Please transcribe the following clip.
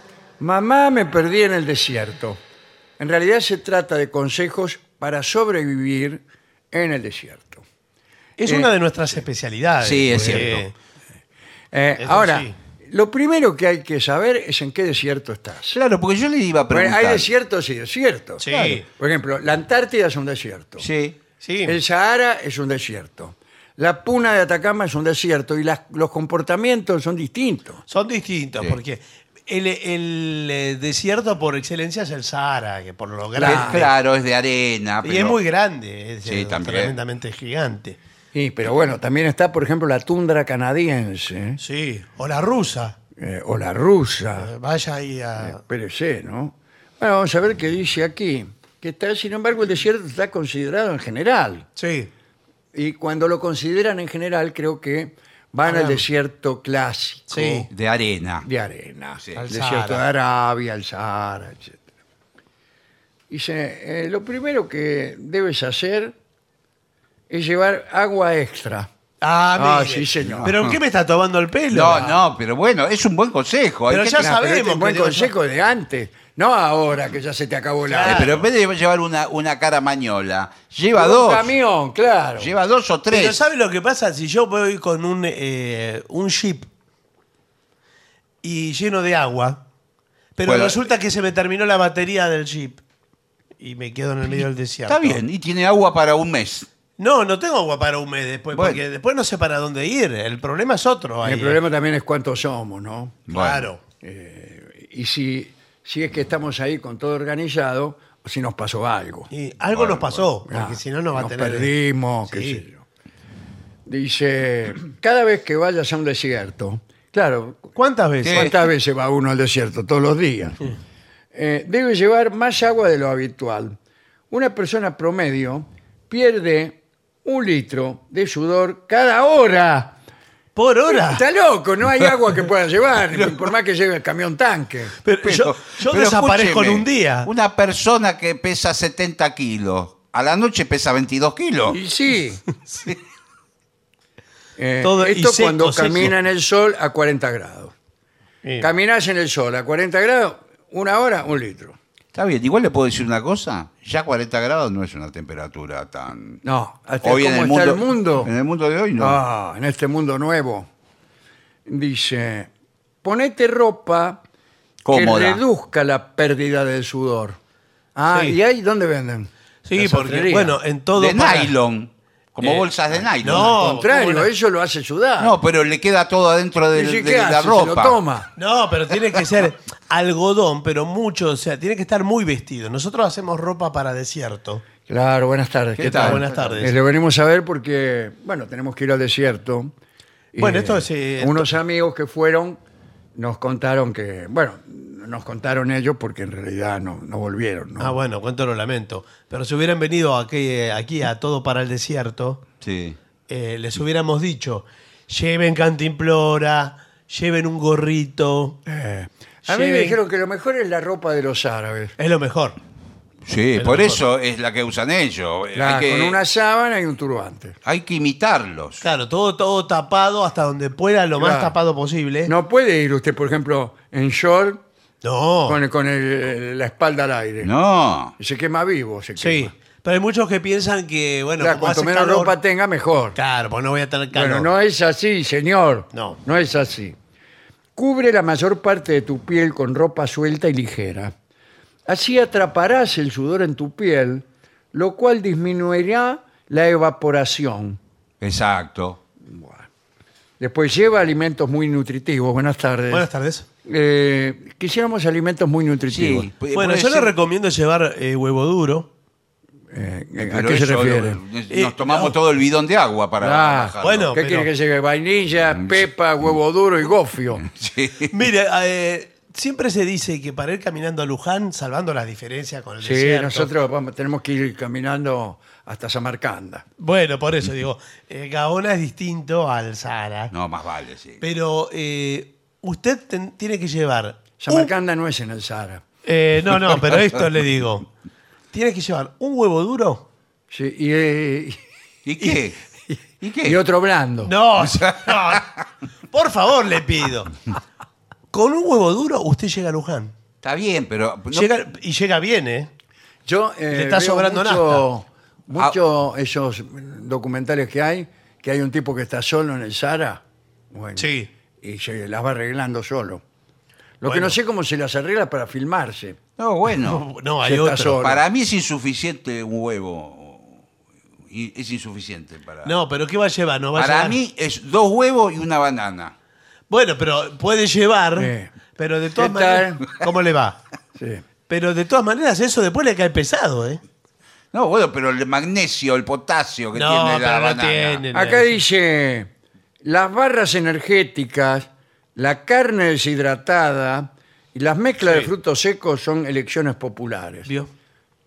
Mamá, me perdí en el desierto. En realidad se trata de consejos para sobrevivir en el desierto. Es Eh, una de nuestras especialidades. sí, es porque- cierto. Eh, Eso ahora, sí. lo primero que hay que saber es en qué desierto estás. Claro, porque yo le iba a Bueno, preguntar. hay desiertos y desiertos. Sí. Por ejemplo, la Antártida es un desierto. Sí. Sí. El Sahara es un desierto. La puna de Atacama es un desierto y las- los comportamientos son distintos. Son distintos, porque el, el, eh, desierto por excelencia es el Sahara, que por lo grande. Que- Claro, es de arena. y es pero- muy grande, es Sí, eh, también. tremendamente gigante. Sí, pero bueno, también está, por ejemplo, la tundra canadiense Sí. O la rusa. eh, o la rusa. Eh, Vaya ahí Ah, a. Espérese, ¿no? Bueno, vamos a ver qué dice aquí. Que está, sin embargo, el desierto está considerado en general. Sí. Y cuando lo consideran en general, creo que van al desierto clásico Sí. De arena. de arena. Al El desierto de Sahara. Arabia, el Sahara, etc. Dice, eh, lo primero que debes hacer es llevar agua extra. Ah, Ah, mire. sí, señor. ¿Pero en qué me está tomando el pelo? Ah, No, no, pero bueno, es un buen consejo. Hay Pero que- ya Claro, pero este es sabemos un buen que debes- consejo de antes, no ahora que ya se te acabó la... Eh, Pero en vez de llevar una, una cara mañola, lleva Un dos. camión, claro. Lleva dos o Pero tres. ¿sabe lo que pasa? Si yo voy con un, eh, un jeep y lleno de agua, pero Bueno. resulta que se me terminó la batería del jeep y me quedo en el medio del desierto. Está bien, y tiene agua para un mes. No, no tengo agua para un mes después, Bueno. porque después no sé para dónde ir. El problema es otro. ahí, El eh. problema también es cuántos somos, ¿no? Claro. Y si, si es que estamos ahí con todo organizado, o si nos pasó algo. Y algo nos pasó, porque Ah, si no, no va a nos tener. perdimos, qué Sí. sé yo. Dice, cada vez que vayas a un desierto, claro, ¿Cuántas veces? Sí. ¿cuántas veces va uno al desierto? Todos los días. Eh, debe llevar más agua de lo habitual. Una persona promedio pierde un litro de sudor cada hora. ¿Por hora? Está loco, no hay agua que pueda llevar, por más que lleve el camión tanque. Pero, yo yo pero desaparezco en escúcheme, un día. Una persona que pesa 70 kilos, a la noche pesa 22 kilos. Y sí. Eh, Todo- y esto seco, cuando seco. camina en el sol a 40 grados. Sí. Caminás en el sol a 40 grados, una hora, un litro. Está bien, igual le puedo decir una cosa, ya 40 grados no es una temperatura tan... No, hasta Hoy cómo en el, está mundo, el mundo. en el mundo de hoy no. Ah, en este mundo nuevo. Dice, ponete ropa que Cómoda. reduzca la pérdida del sudor. Ah, Sí. ¿y ahí dónde venden? Sí, Las porque, sastrerías. bueno, en todo. de para- nylon, como Eh, bolsas de nylon. no. Al contrario, ¿cómo no? eso lo hace sudar. No, pero le queda todo adentro de, ¿Y si de- qué de hace? la Se ropa. lo toma. No, pero tiene que ser algodón, pero mucho, o sea, tiene que estar muy vestido. Nosotros hacemos ropa para desierto. Claro, buenas tardes. ¿Qué ¿Qué tal? tal? Buenas tardes. Eh, lo venimos a ver porque, bueno, tenemos que ir al desierto. Y, Bueno, esto es, eh, unos amigos que fueron nos contaron que, bueno, nos contaron ellos porque en realidad no, no volvieron, ¿no? Ah, bueno, cuánto lo lamento. Pero si hubieran venido aquí, eh, aquí a todo para el desierto, Sí. eh, les hubiéramos dicho, lleven cantimplora, lleven un gorrito, Eh, a mí me Lleven- dijeron que lo mejor es la ropa de los árabes. es lo mejor. Sí, lo por mejor. eso es la que usan ellos. Eh, La- hay, que, Con una sábana y un turbante. hay que imitarlos. Claro, todo, todo tapado hasta donde pueda, lo más Claro. tapado posible. No puede ir usted, por ejemplo, en short No, con, con el- la espalda al aire. No. Se quema vivo, se sí. quema. Pero hay muchos que piensan que, bueno, Claro, como cuanto hace menos calor- ropa tenga, mejor. Claro, pues no voy a tener calor. Bueno, no es así, señor. No. No es así. Cubre la mayor parte de tu piel con ropa suelta y ligera. Así atraparás el sudor en tu piel, lo cual disminuirá la evaporación. Exacto. Después lleva alimentos muy nutritivos. Buenas tardes. Buenas tardes. Eh, quisiéramos alimentos muy nutritivos. Sí. Pu- Bueno, puede yo les ser- recomiendo llevar eh, huevo duro. Eh, ¿A Pero qué se eso refiere? lo- nos Eh, tomamos no. todo el bidón de agua para Ah, bajarlo. bueno. ¿Qué pero- quiere que lleve? Vainilla, pepa, huevo duro y gofio. Sí. Mire, eh, siempre se dice que para ir caminando a Luján, salvando las diferencias con el Sí, desierto. nosotros vamos- tenemos que ir caminando hasta Samarcanda. Bueno, por eso digo, eh, Gaona es distinto al Sahara. No, más vale, sí. Pero eh, usted ten- tiene que llevar. un- Samarcanda no es en el Sahara. eh, no, no, pero esto le digo. Tiene que llevar un huevo duro Sí, y, eh, ¿Y qué? ¿Y qué? y otro blando. No, no. Por favor, le pido. Con un huevo duro usted llega a Luján. Está bien, pero. no- Llega, y llega bien, ¿eh? Yo eh, Le está veo sobrando mucho, mucho esos documentales que hay, que hay un tipo que está solo en el Sara. Bueno, Sí. Y se las va arreglando solo. Lo que Bueno. no sé cómo se las arregla para filmarse. No, bueno. No, hay Se está otro. solo. Para mí es insuficiente un huevo. Y- Es insuficiente para. No, pero ¿qué va a llevar? No va a para llevar- mí es dos huevos y una banana. Bueno, pero puede llevar, Eh. pero de todas ¿Qué tal? maneras. ¿Cómo le va? Sí. Pero de todas maneras, eso después le cae pesado, ¿eh? No, bueno, pero el magnesio, el potasio que No, tiene la pero no banana. tiene. Acá Sí. dice, las barras energéticas, la carne deshidratada y las mezclas de frutos secos son elecciones populares. ¿Vio?